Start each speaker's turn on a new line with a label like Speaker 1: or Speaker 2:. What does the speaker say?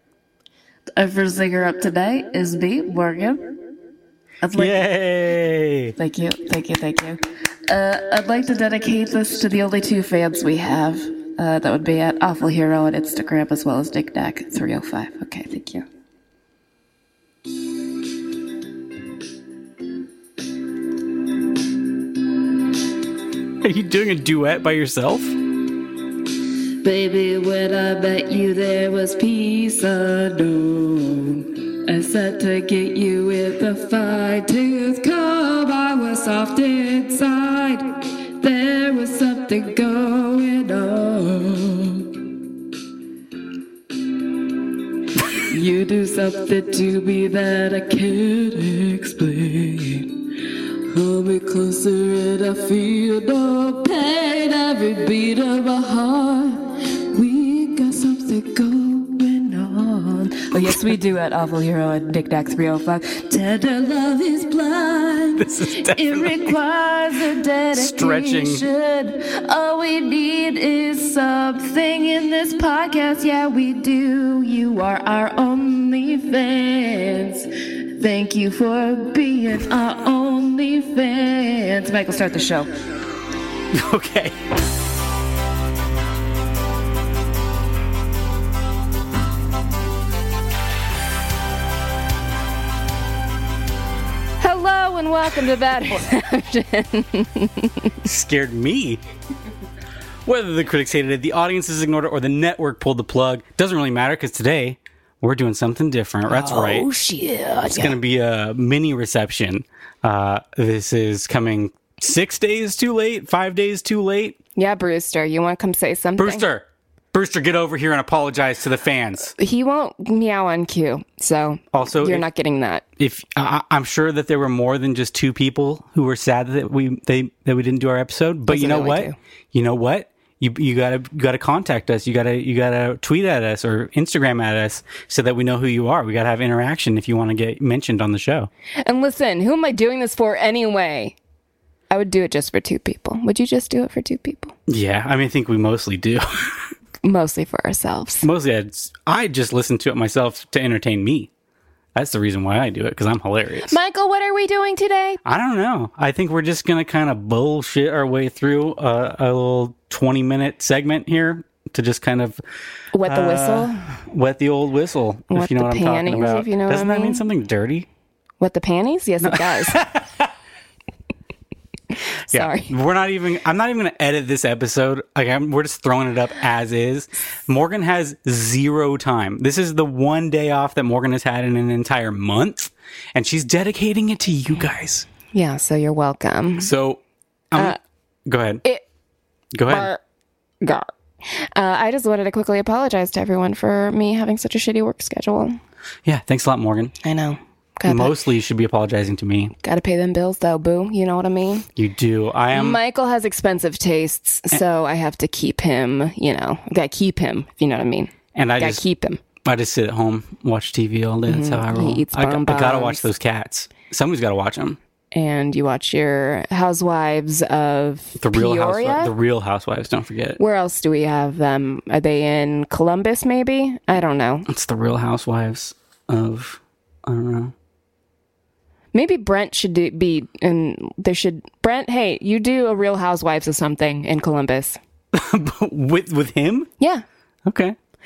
Speaker 1: Our first singer up tonight is me, Morgan. I'd like,
Speaker 2: Yay!
Speaker 1: thank you, thank you, thank you. Uh, I'd like to dedicate this to the only two fans we have. Uh, that would be at Awful Hero on Instagram as well as Nick Nack 305. Okay, thank you.
Speaker 2: Are you doing a duet by yourself?
Speaker 1: Baby, when I met you, there was peace unknown. I said to get you with a fine tooth comb. I was soft inside. There was something going on. You do something to me that I can't explain. Hold me closer and I feel no pain. Every beat of my heart, we got something going on. Oh yes, we do at Awful Hero at Nick Nack 305. Tender oh love is blind.
Speaker 2: This is
Speaker 1: it
Speaker 2: definitely-
Speaker 1: requires a dedication.
Speaker 2: Stretching.
Speaker 1: All we need is something in this podcast. Yeah, we do. You are our only fans. Thank you for being our only fans. Michael, start the show.
Speaker 2: Okay.
Speaker 3: Hello and welcome to Bad Reception.
Speaker 2: Scared me. Whether the critics hated it, the audiences ignored it, or the network pulled the plug, doesn't really matter because today we're doing something different. That's right.
Speaker 3: Oh shit!
Speaker 2: It's going to be a mini reception. Uh, this is coming six days too late, five days too late.
Speaker 3: Yeah, Brewster, you want to come say something?
Speaker 2: Brewster, Brewster, get over here and apologize to the fans.
Speaker 3: He won't meow on cue, so
Speaker 2: Also,
Speaker 3: you're
Speaker 2: Oh, if-
Speaker 3: not getting that.
Speaker 2: if I, I- I'm sure that there were more than just two people who were sad that we they that we didn't do our episode, but you know
Speaker 3: Wasn't really
Speaker 2: what?
Speaker 3: two.
Speaker 2: You know what? You you gotta you gotta contact us. You gotta you gotta tweet at us or Instagram at us so that we know who you are. We gotta have interaction if you want to get mentioned on the show.
Speaker 3: And listen, who am I doing this for anyway? I would do it just for two people. Would you just do it for two people?
Speaker 2: Yeah, I mean, I think we mostly do.
Speaker 3: Mostly for ourselves.
Speaker 2: mostly, I'd, I just listen to it myself to entertain me. That's the reason why I do it because I'm hilarious.
Speaker 3: Michael, what are we doing today?
Speaker 2: I don't know. I think we're just gonna kind of bullshit our way through a, a little twenty-minute segment here to just kind of
Speaker 3: Wet
Speaker 2: Uh,
Speaker 3: the whistle?
Speaker 2: wet the old whistle.
Speaker 3: Wet
Speaker 2: if you know
Speaker 3: the
Speaker 2: what I'm
Speaker 3: panties,
Speaker 2: talking about.
Speaker 3: if you know what I
Speaker 2: Doesn't that mean
Speaker 3: mean.
Speaker 2: something dirty?
Speaker 3: Wet the panties? Yes, it does. Sorry.
Speaker 2: Yeah, we're not even. I'm not even gonna edit this episode. Like, I'm, we're just throwing it up as is. Morgan has zero time. This is the one day off that Morgan has had in an entire month, and she's dedicating it to you guys.
Speaker 3: Yeah, so you're welcome.
Speaker 2: So, um, go ahead.
Speaker 3: Uh, it-
Speaker 2: go ahead.
Speaker 3: Gar. Gar. Uh, I just wanted to quickly apologize to everyone for me having such a shitty work schedule.
Speaker 2: yeah, thanks a lot, Morgan.
Speaker 3: I know. Gotta,
Speaker 2: Mostly, you should be apologizing to me.
Speaker 3: pay, gotta pay them bills though, boo. You know what I mean?
Speaker 2: You do. I am.
Speaker 3: Michael has expensive tastes, so I have to keep him, you know, gotta keep him, if you know what I mean.
Speaker 2: and I
Speaker 3: Gotta
Speaker 2: just
Speaker 3: keep him.
Speaker 2: I just sit at home, watch TV all day. That's how I roll.
Speaker 3: eats
Speaker 2: I, I gotta
Speaker 3: bonbons.
Speaker 2: watch those cats. Somebody's gotta watch them.
Speaker 3: And you watch your Housewives of
Speaker 2: The real
Speaker 3: Peoria.
Speaker 2: housewives. The real housewives. Don't forget.
Speaker 3: Where else do we have them? Are they in Columbus, maybe? I don't know.
Speaker 2: It's the real housewives of. I don't know.
Speaker 3: Maybe Brent should do, be, and there should Brent. Hey, you do a Real Housewives of something in Columbus.
Speaker 2: with with him.
Speaker 3: Yeah,
Speaker 2: Okay,